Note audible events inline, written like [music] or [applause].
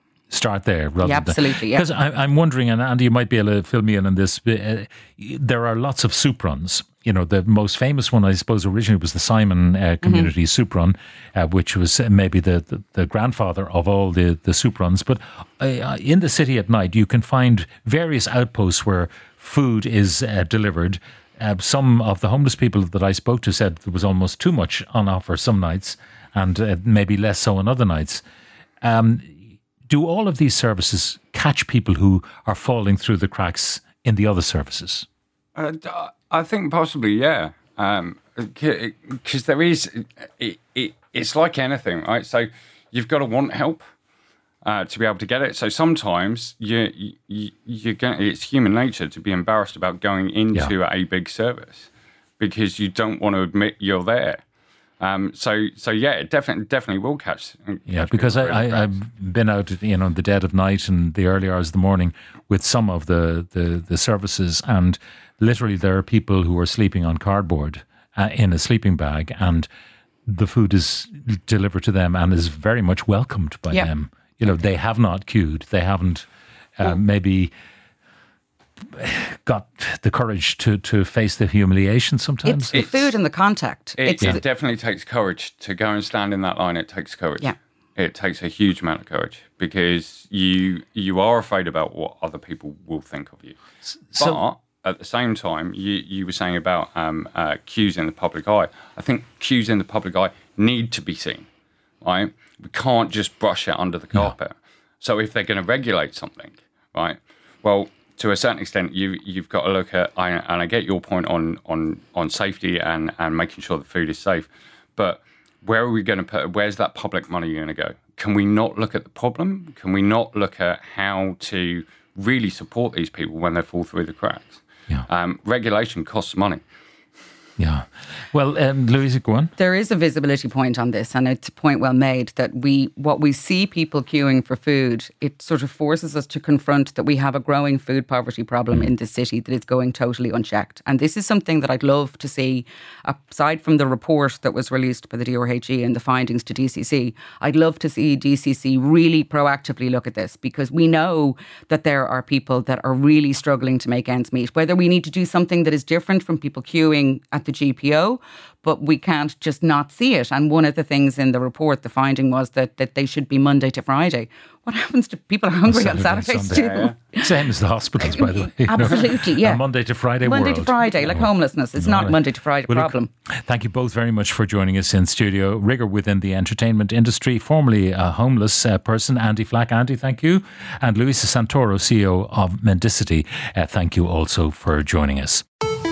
start there rather yeah, absolutely because yeah. I'm wondering and Andi you might be able to fill me in on this uh, there are lots of soup runs you know, the most famous one, I suppose, originally was the Simon uh, mm-hmm. Community mm-hmm. Soup Run, uh, which was maybe the, the, the, grandfather of all the, the soup runs. But uh, in the city at night, you can find various outposts where food is uh, delivered. Uh, some of the homeless people that I spoke to said there was almost too much on offer some nights and uh, maybe less so on other nights. Um, do all of these services catch people who are falling through the cracks in the other services? I think possibly, yeah. Um, because there is, it, it, it's like anything, right? So you've got to want help uh, to be able to get it. So sometimes you, you you're going, it's human nature to be embarrassed about going into yeah. a big service because you don't want to admit you're there. Um, so so yeah, it definitely definitely will catch. Yeah, because I, I, I've been out, you know, the dead of night and the early hours of the morning with some of the, the, the services, and literally there are people who are sleeping on cardboard uh, in a sleeping bag, and the food is delivered to them and is very much welcomed by Yeah. them. You know, they have not queued, they haven't uh, maybe got the courage to, to face the humiliation sometimes. It's the food and the contact. It, it's it the, definitely takes courage to go and stand in that line. It takes courage. Yeah. It takes a huge amount of courage because you you are afraid about what other people will think of you. so- but at the same time, you, you were saying about um, uh, queues in the public eye. I think queues in the public eye need to be seen, right? We can't just brush it under the carpet. So if they're going to regulate something, right? Well, to a certain extent, you you've got to look at, I, and I get your point on on on safety and and making sure the food is safe, but where are we going to put? Where's that public money going to go? Can we not look at the problem? Can we not look at how to really support these people when they fall through the cracks? Yeah. Um, regulation costs money. Yeah. Well, um, Louisa, go on. there is a visibility point on this, and it's a point well made that we what we see people queuing for food, it sort of forces us to confront that we have a growing food poverty problem in the city that is going totally unchecked. And this is something that I'd love to see, aside from the report that was released by the DRHE and the findings to DCC, I'd love to see DCC really proactively look at this because we know that there are people that are really struggling to make ends meet. Whether we need to do something that is different from people queuing at the GPO, but we can't just not see it. And one of the things in the report, the finding was that that they should be Monday to Friday. What happens to people are hungry on Saturday, Saturdays Sunday. too? Same as the hospitals, by the [laughs] way. you know. Absolutely, [laughs] yeah. A Monday to Friday Monday world. to Friday, like Oh. homelessness. It's All not right. Monday to Friday Well, look, problem. thank you both very much for joining us in studio. Rigor within the entertainment industry, formerly a homeless uh, person, Andi Flack. Andi, thank you. And Louisa Santoro, CEO of Mendicity. Uh, thank you also for joining us.